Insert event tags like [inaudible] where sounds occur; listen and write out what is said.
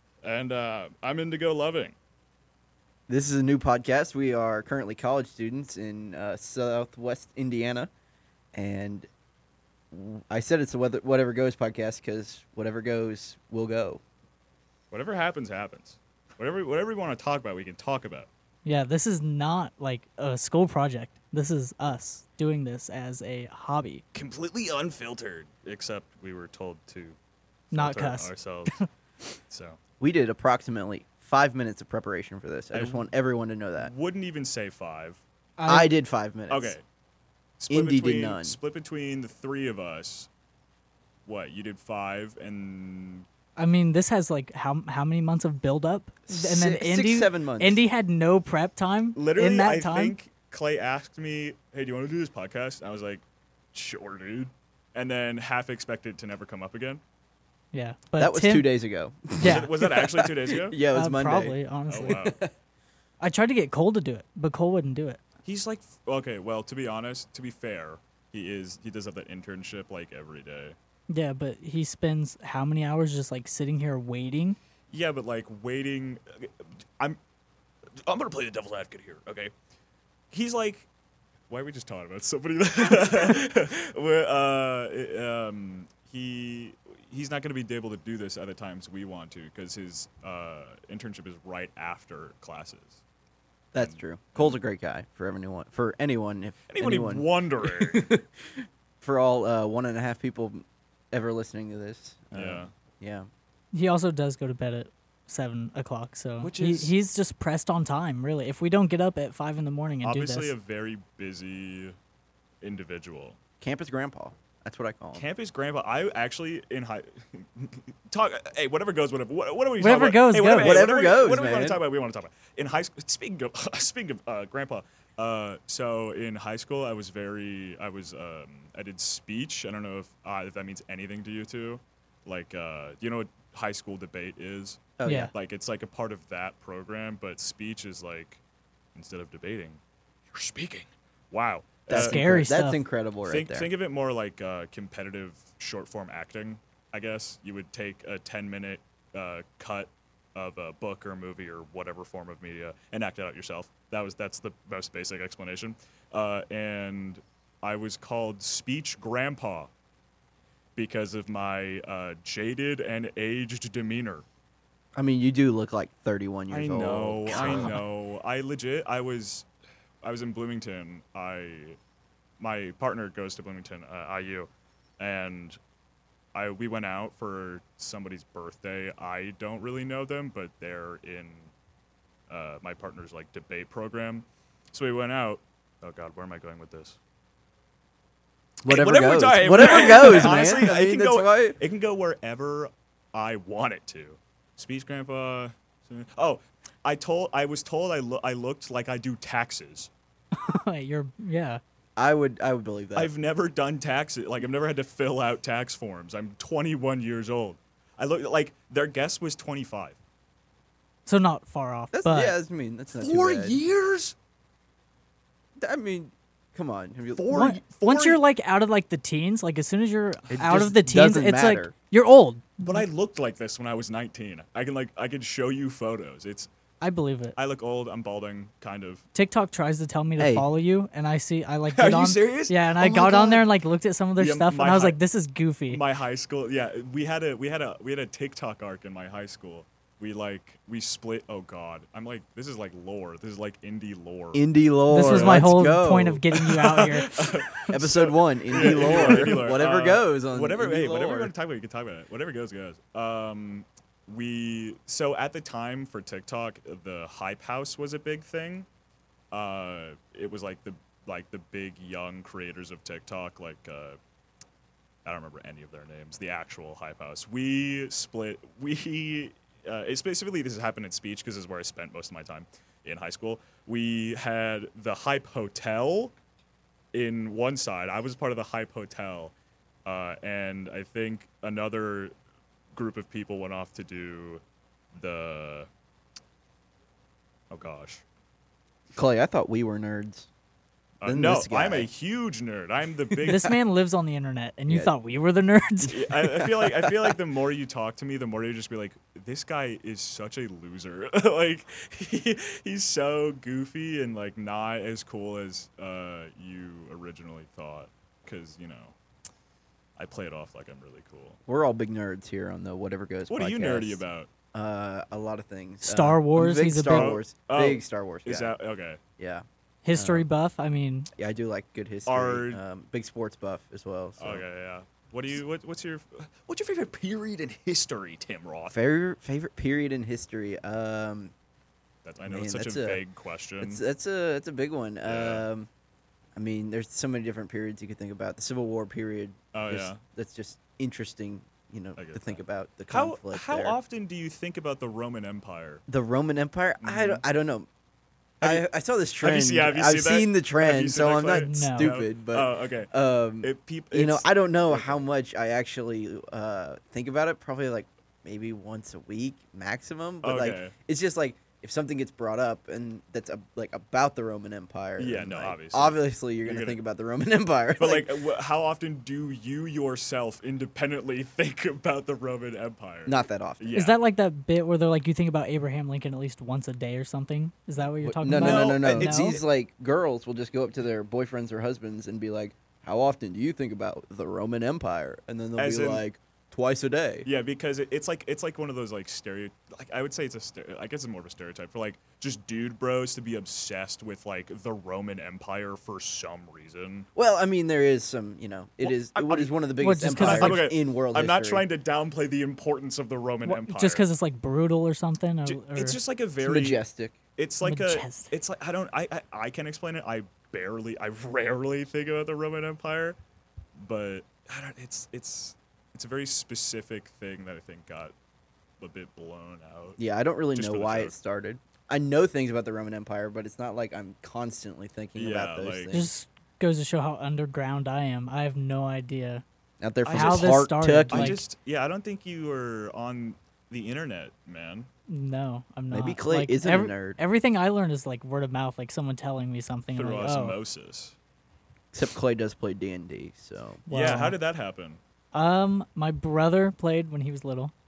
And uh, I'm Indigo Loving. this is a new podcast. We are currently college students in uh, Southwest Indiana, and I said it's the Whether- Whatever Goes podcast because whatever goes will go. Whatever happens, happens. Whatever, whatever we want to talk about, we can talk about. Yeah, this is not like a school project. This is us doing this as a hobby, Completely unfiltered. Except we were told to not filter cuss. ourselves. [laughs] so We did approximately five minutes of preparation for this. I I- just want everyone to know that wouldn't even say five. I, did five minutes. Okay. Split Indy did between, none. Split between the three of us. What you did five and I mean, this has like how how many months of build up, and then Six- six, Indy seven months. Indy had no prep time literally in that I time. think Clay asked me, "Hey, do you want to do this podcast?" And I was like, "Sure, dude." And then half expected to never come up again. yeah, but that was Tim- two days ago. [laughs] Yeah, Was that actually two days [laughs] ago? yeah, it was uh, Monday. Probably Oh honestly, wow. I tried to get Cole to do it, but Cole wouldn't do it. He's like f- okay. Well, to be honest, to be fair, he is. He does have that internship like every day. Yeah, but he spends how many hours just like sitting here waiting? Yeah, but like waiting. uh, I'm. I'm gonna play the devil's advocate here. Okay. He's like. Why are we just talking about somebody? [laughs] that- Where uh, it- um, he he's not gonna be able to do this at the times we want to because his uh, internship is right after classes. That's true. Cole's a great guy for anyone. For anyone, if Anybody anyone [laughs] wondering? for all uh, one and a half people ever listening to this. uh, Yeah. yeah. He also does go to bed at seven o'clock, so Which he, is- he's just pressed on time. Really, if we don't get up at five in the morning and do Obviously, this, a very busy individual. Campus grandpa. That's what I call him. Campus grandpa. I actually in high [laughs] talk. Hey, whatever goes, whatever. What, what are we? Whatever talking about? goes, hey, whatever, goes. hey, Whatever we- goes, Whatever we want man. to talk about, we want to talk about. In high school, speaking of [laughs] speaking of uh, grandpa, uh, so in high school, I was very. I was. Um, I did speech. I don't know if uh, if that means anything to you two. Like, uh, you know what high school debate is? Oh, yeah. Like, it's like a part of that program, but speech is like instead of debating, you're speaking. Wow. That's Uh, Scary incre- That's stuff. incredible right think, there. think of it more like uh, competitive short form acting, I guess. You would take a 10 minute uh, cut of a book or movie or whatever form of media and act it out yourself. That was That's the most basic explanation. Uh, and I was called Speech Grandpa because of my uh, jaded and aged demeanor. I mean, you do look like 31 years I old. know, I know. I legit, I was, I was in Bloomington. I, my partner goes to Bloomington, uh, IU, and I we went out for somebody's birthday. I don't really know them, but they're in uh, my partner's like debate program. So we went out. Oh God, where am I going with this? Whatever, Whatever we goes. die- whatever [laughs] goes, Honestly, man. I it, mean, can that's go, why- it can go wherever I want it to. Speech grandpa. Oh, I told I was told I, lo- I looked like I do taxes. [laughs] you're yeah. I would, I would believe that. I've never done taxes. Like I've never had to fill out tax forms. I'm 21 years old. I look like their guess was 25. So not far off, that's, but yeah, that's, I mean, that's not too Four bad. years? I mean, come on. Have you, Four- on- four once you're y- like out of like the teens, like as soon as you're It out just of the teens, doesn't it's like matter. you're old. But I looked like this when I was 19. I can like I can show you photos. It's I believe it. I look old. I'm balding, kind of. TikTok tries to tell me to Hey. follow you, and I see [laughs] I like. Are get you on, serious? Yeah, and Oh I my got on there God. and like looked at some of their Yeah, stuff, and my I was hi- like, "This is goofy." my high school yeah we had a we had a we had a tiktok arc in my high school we like we split oh god i'm like this is like lore this is like indie lore indie lore. this was my let's whole go. Oh point of getting you out here. [laughs] episode [laughs] one. Indie lore. Indie lore. Whatever Uh, goes on. whatever indie hey whatever lore. you want to talk about you can talk about it whatever goes goes um we so at the time for tiktok the hype house was a big thing uh it was like the like the big young creators of tiktok like uh I don't remember any of their names. The actual hype house. We split. We [laughs] uh, it's specifically this has happened in speech because this is where I spent most of my time in high school. We had the hype hotel in one side. I was part of the hype hotel, uh, and I think another group of people went off to do the. Oh gosh. Clay, I thought we were nerds. Uh, Then no, this I'm a guy. huge nerd. I'm the big. This man lives on the internet, and you Yeah. thought we were [laughs] the nerds. [laughs] I, I feel like I feel like the more you talk to me, the more you just be like, this guy is such a loser. [laughs] like he, he's so goofy and like not as cool as uh, you originally thought. Because you know, I play it off like I'm really cool. We're all big nerds here on the Whatever Goes. What are you nerdy podcast. about? Uh, a lot of things. Star Uh, I'm Wars, big he's a Star big- Wars. Oh, big Star Wars. Is guy. that okay? Yeah, Uh, History buff. I mean, yeah. I do like good history. Are- Um, big sports buff as well. So. Okay, yeah. What do you? What, what's your? What's your favorite period in history, Tim Roth? Favorite favorite period in history. Um, That's, I know Man, it's such that's a a- vague question. It's, that's a that's a big one. Yeah. Um, I mean, there's so many different periods you could think about. The Civil War period. Oh, is- yeah. That's just interesting, you know, I get to think that. about the how conflict. how there. often do you think about the Roman Empire? The Roman Empire. I don't. I don't know. I, I saw this Mm-hmm. Have trend. you seen- have you I've seen that? seen the Have you trend, seen so that I'm not clip? No. stupid. oh, But okay. um, It peop- you know, it's- I don't know okay. how much I actually uh, think about it. Probably like maybe once a week maximum. But like, Okay. it's just like if something gets brought up and that's a, like about the Roman Empire. Yeah, then, no, like, obviously. obviously you're, You're gonna, gonna- think about the Roman [laughs] Empire. But like, wh- how often do you yourself independently [laughs] think about the Roman Empire? not that often. Yeah. is that like that bit where they're like, you think about Abraham Lincoln at least once a day or something? Is that what you're Wait, talking no, about? No, no, no, no. No? It's these like girls will just go up to their boyfriends or husbands and be like, "How often do you think about the Roman Empire?" And then they'll As be in- like, "Twice a day." Yeah, because it, it's like it's like one of those like stereo. Like I would say it's a stereo. I guess it's more of a stereotype for like just dude bros to be obsessed with like the Roman Empire for some reason. Well, I mean, there is some, you know, it Well, is I- what I- is one of the Well, biggest just 'cause empires it's like- in world I'm history. not trying to downplay the importance of the Roman What- Empire. just because it's like brutal or something? Or, Ju- it's or- just like a It's very majestic. It's like Majestic. a. It's like I don't. I, I I can explain it. I barely. I rarely think about the Roman Empire, but I don't. It's it's it's a very specific thing that I think got a bit blown out. Yeah, I don't really Just know for the why joke. it started. I know things about the Roman Empire, but it's not like I'm constantly thinking about Yeah, those like- things. just goes to show how underground I am. I have no idea. Out there I from just- How just, this Hartucky. started, I like- just yeah. I don't think you were on the internet, man. No, I'm not. Maybe Clay Like, isn't a every- nerd. Everything I learned is like word of mouth, like someone telling me something. I'm Through like, oh, osmosis. Except Clay does play D and D, so Yeah. wow. How did that happen? Um, my brother played when he was little. [laughs]